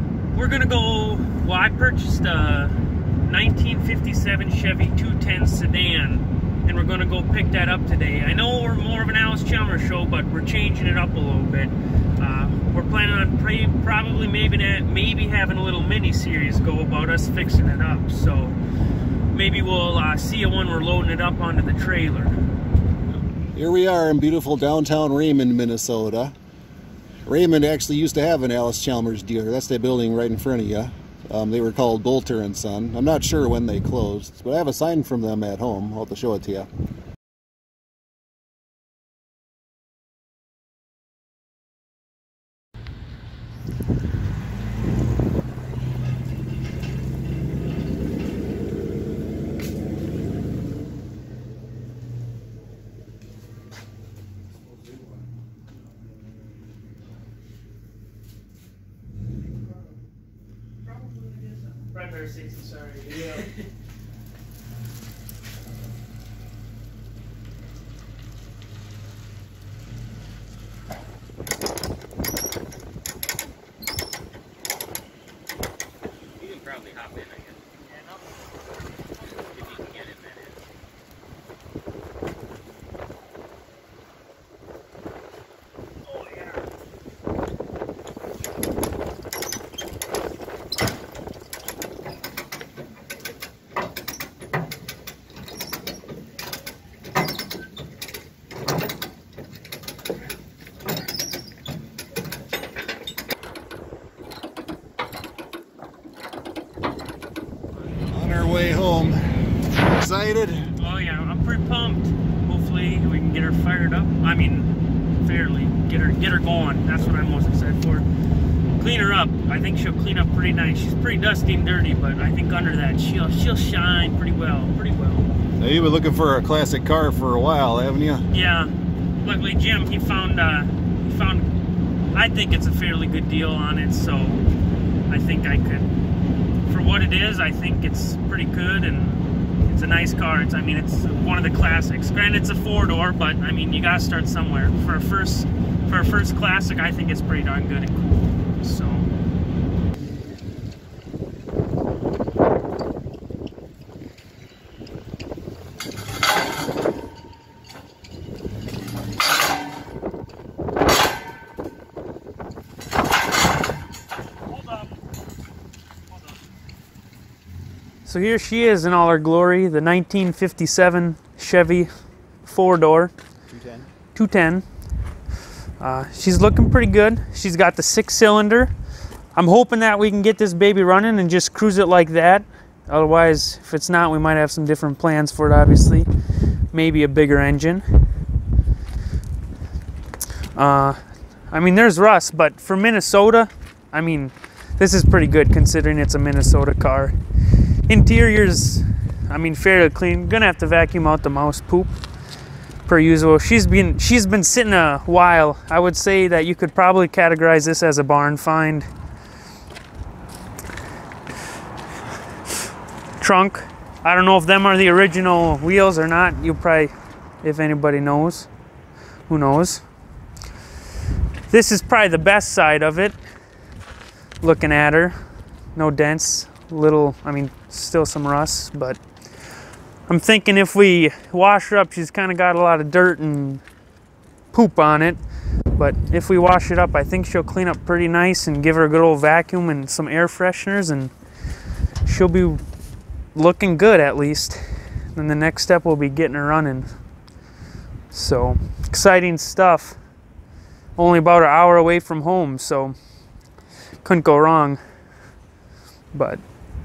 We're gonna go. Well, I purchased a 1957 Chevy 210 sedan, and we're gonna go pick that up today. I know we're more of an Allis-Chalmers show, but we're changing it up a little bit. Uh, we're planning on pre probably maybe maybe having a little mini series go about us fixing it up. So maybe we'll uh, see it when we're loading it up onto the trailer. Here we are in beautiful downtown Raymond, Minnesota. Raymond actually used to have an Allis-Chalmers dealer. That's the building right in front of you. Um, they were called Bolter and Son. I'm not sure when they closed, but I have a sign from them at home. I'll have to show it to you. Primary safety, sorry. Yeah. You can probably hop in, I guess. If you can get in there. Oh yeah. On our way home. Excited? Oh yeah, I'm pretty pumped. Hopefully we can get her fired up. I mean, fairly get her get her going. That's what I'm most excited for. Clean her up. I think she'll clean up pretty nice. She's pretty dusty and dirty, but I think under that she'll she'll shine pretty well. Pretty well. Now, you've been looking for a classic car for a while, haven't you? Yeah. Luckily, Jim he found uh, he found. I think it's a fairly good deal on it, so I think I could. For what it is, I think it's pretty good and it's a nice car. It's I mean it's one of the classics. Granted, it's a four door, but I mean you gotta start somewhere. For a first for a first classic, I think it's pretty darn good and cool. So. So here she is in all her glory, the 1957 Chevy four-door 210. 210. Uh, she's looking pretty good. She's got the six-cylinder. I'm hoping that we can get this baby running and just cruise it like that. Otherwise, if it's not, we might have some different plans for it, obviously. Maybe a bigger engine. Uh, I mean, there's rust, but for Minnesota, I mean, this is pretty good considering it's a Minnesota car. Interior's, I mean, fairly clean. Gonna have to vacuum out the mouse poop per usual. She's been she's been sitting a while. I would say that you could probably categorize this as a barn find. Trunk. I don't know if them are the original wheels or not. You probably, if anybody knows, who knows. This is probably the best side of it. Looking at her, no dents, little. I mean, still some rust, but I'm thinking if we wash her up, she's kind of got a lot of dirt and poop on it. But if we wash it up, I think she'll clean up pretty nice and give her a good old vacuum and some air fresheners, and she'll be looking good at least. Then the next step will be getting her running. So exciting stuff. Only about an hour away from home, so couldn't go wrong. But